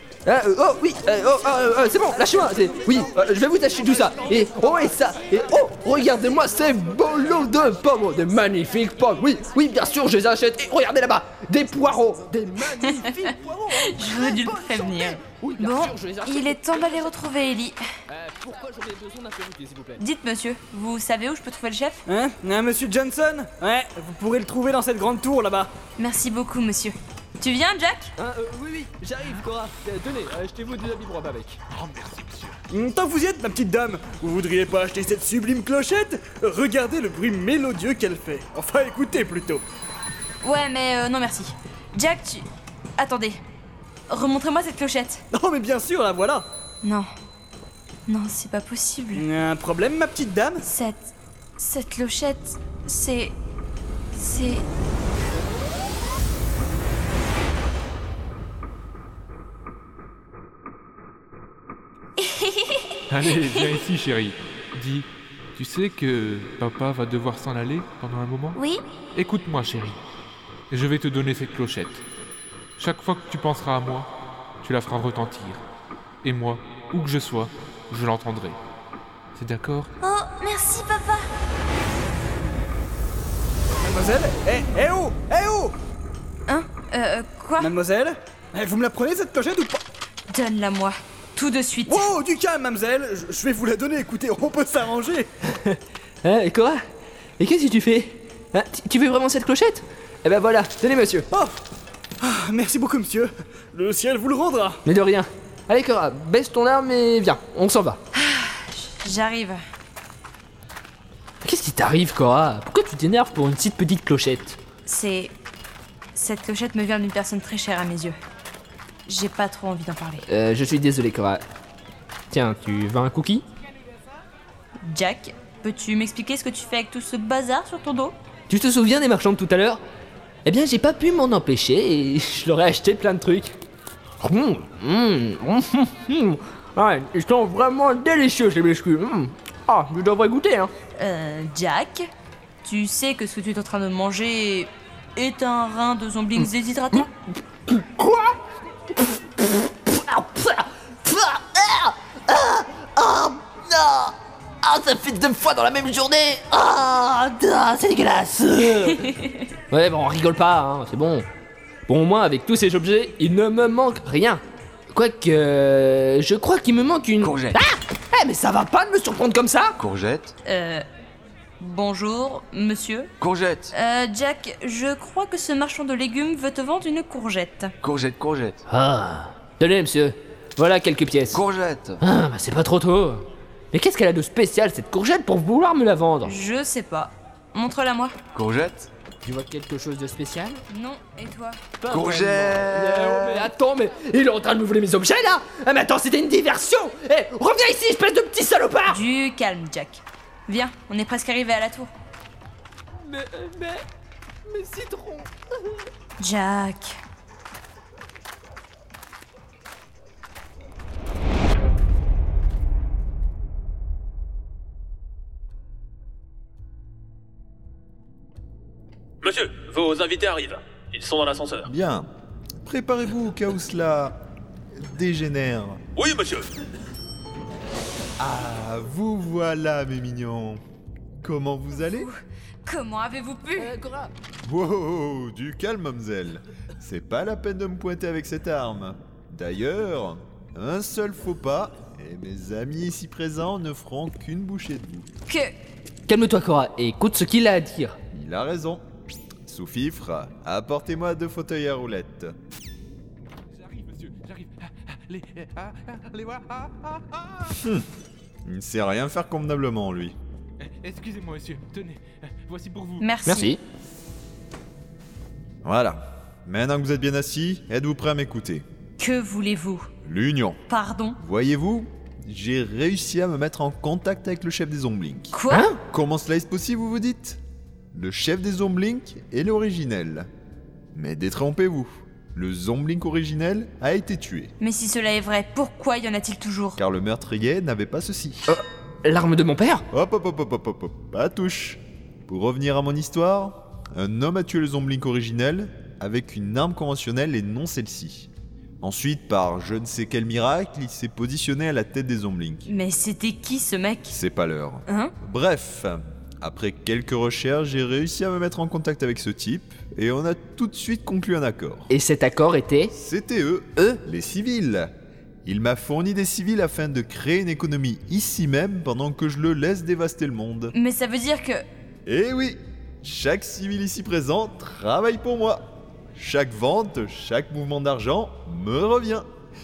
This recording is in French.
Ah, euh, oh, oui, euh, oh, ah, euh, euh, c'est bon, lâchez-moi c'est- Oui, euh, je vais vous acheter tout ça Et oh, et ça Et oh, regardez-moi ces beaux lots de pommes De magnifiques pommes Oui, oui, bien sûr, je les achète Et regardez là-bas, des poireaux Des magnifiques poireaux Je voulais dû le prévenir. Oui, bien Bon, sûr, je les achète il est temps d'aller retrouver Ellie. Euh, Pourquoi j'en ai besoin d'un perruquier, s'il vous plaît Dites monsieur, vous savez où je peux trouver le chef Hein Hein, Monsieur Johnson Ouais, vous pourrez le trouver dans cette grande tour là-bas. Merci beaucoup monsieur. Tu viens Jack Hein, euh, Oui, oui, j'arrive, Cora Euh, Tenez, achetez-vous des habits pour un avec Hmm, Tant que vous y êtes, ma petite dame, vous voudriez pas acheter cette sublime clochette Regardez le bruit mélodieux qu'elle fait. Enfin, écoutez plutôt. Ouais mais euh, non merci. Jack tu... Attendez. Remontrez-moi cette clochette. Oh, mais bien sûr, la voilà. Hum, Non. Non, c'est pas possible. Un problème, ma petite dame Cette... Cette clochette, c'est... C'est... Allez, viens ici, chérie. Dis, tu sais que papa va devoir s'en aller pendant un moment Oui Écoute-moi, chérie. Je vais te donner cette clochette. Chaque fois que tu penseras à moi, tu la feras retentir. Et moi, où que je sois, je l'entendrai. C'est d'accord Oh, merci papa Mademoiselle Eh, eh oh Eh oh Hein Euh, euh, quoi Mademoiselle Eh, Vous me la prenez cette clochette ou pas Donne-la moi, tout de suite. Wow, du calme, mademoiselle Je- Je vais vous la donner, écoutez, on peut s'arranger Hein, quoi Et qu'est-ce que tu fais Hein, tu- Tu veux vraiment cette clochette Eh ben voilà, tenez monsieur. Oh Ah, Merci beaucoup, monsieur. Le ciel vous le rendra. Mais de rien. Allez Cora, baisse ton arme et viens, on s'en va. J'arrive. Qu'est-ce qui t'arrive Cora Pourquoi tu t'énerves pour une petite petite clochette C'est. Cette clochette me vient d'une personne très chère à mes yeux. J'ai pas trop envie d'en parler. Euh, je suis désolé Cora. Tiens, tu veux un cookie Jack, peux-tu m'expliquer ce que tu fais avec tout ce bazar sur ton dos Tu te souviens des marchands de tout à l'heure Eh bien, j'ai pas pu m'en empêcher et je leur ai acheté plein de trucs. Mmh, mmh, mmh, mmh. Ouais, ils sont vraiment délicieux ces biscuits. mmh. Ah, je devrais goûter, hein. Euh, Jack, tu sais que ce que tu es en train de manger est un rein de zombies déshydraté Ouais, bon, on rigole pas, hein, c'est bon. Bon, au moins, avec tous ces objets, il ne me manque rien. Quoique, euh, je crois qu'il me manque une... Courgette. Ah Eh, mais ça va pas de me surprendre comme ça Courgette Euh. Bonjour, monsieur. Courgette Euh, Jack, je crois que ce marchand de légumes veut te vendre une courgette. Courgette, courgette Ah, tenez, monsieur. Voilà quelques pièces. Courgette Ah, bah c'est pas trop tôt. Mais qu'est-ce qu'elle a de spécial cette courgette pour vouloir me la vendre Je sais pas. Montre-la moi. Courgette Tu vois quelque chose de spécial Non, et toi Ah, Eh, oh, Mais Courgette attends, mais il est en train de me voler mes objets là Ah, mais attends, c'était une diversion Eh, reviens ici, espèce de petit salopard Du calme, Jack. Viens, on est presque arrivé à la tour. Mais, mais, mais citron Jack. Monsieur, vos invités arrivent. Ils sont dans l'ascenseur. Bien. Préparez-vous au cas où cela dégénère. Oui, monsieur. Ah, vous voilà, mes mignons. Comment vous allez Comment avez-vous pu Wow, du calme, mamselle. C'est pas la peine de me pointer avec cette arme. D'ailleurs, un seul faux pas, et mes amis ici présents ne feront qu'une bouchée de vous. Que. Calme-toi, Cora, et écoute ce qu'il a à dire. Il a raison. Sous-fifre, apportez-moi deux fauteuils à roulettes. J'arrive, monsieur, j'arrive. Ah, Les, ah, Il ne sait rien faire convenablement, lui. Eh, Excusez-moi, monsieur, tenez, ah, voici pour vous. Merci. Voilà. Maintenant que vous êtes bien assis, êtes-vous prêt à m'écouter Que voulez-vous L'Union. Pardon Voyez-vous, j'ai réussi à me mettre en contact avec le chef des Omblink. Quoi Comment cela est possible, vous vous dites Le chef des Omblink est l'originel. Mais détrompez-vous, le Zomblink originel a été tué, Mais si cela est vrai, pourquoi y en a-t-il toujours car le meurtrier n'avait pas ceci. L'arme de mon père Hop, hop, hop, hop, hop, hop, hop, à touche. Pour revenir à mon histoire, un homme a tué le Zomblink originel avec une arme conventionnelle et non celle-ci. Ensuite, par je ne sais quel miracle, il s'est positionné à la tête des Zomblink. Mais c'était qui ce mec C'est pas l'heure. Hein Bref, après quelques recherches, j'ai réussi à me mettre en contact avec ce type et on a tout de suite conclu un accord. Et cet accord était... C'était eux, Eux les civils. Il m'a fourni des civils afin de créer une économie ici même pendant que je le laisse dévaster le monde. Mais ça veut dire que. Et Eh oui, chaque civil ici présent travaille pour moi. Chaque vente, chaque mouvement d'argent me revient.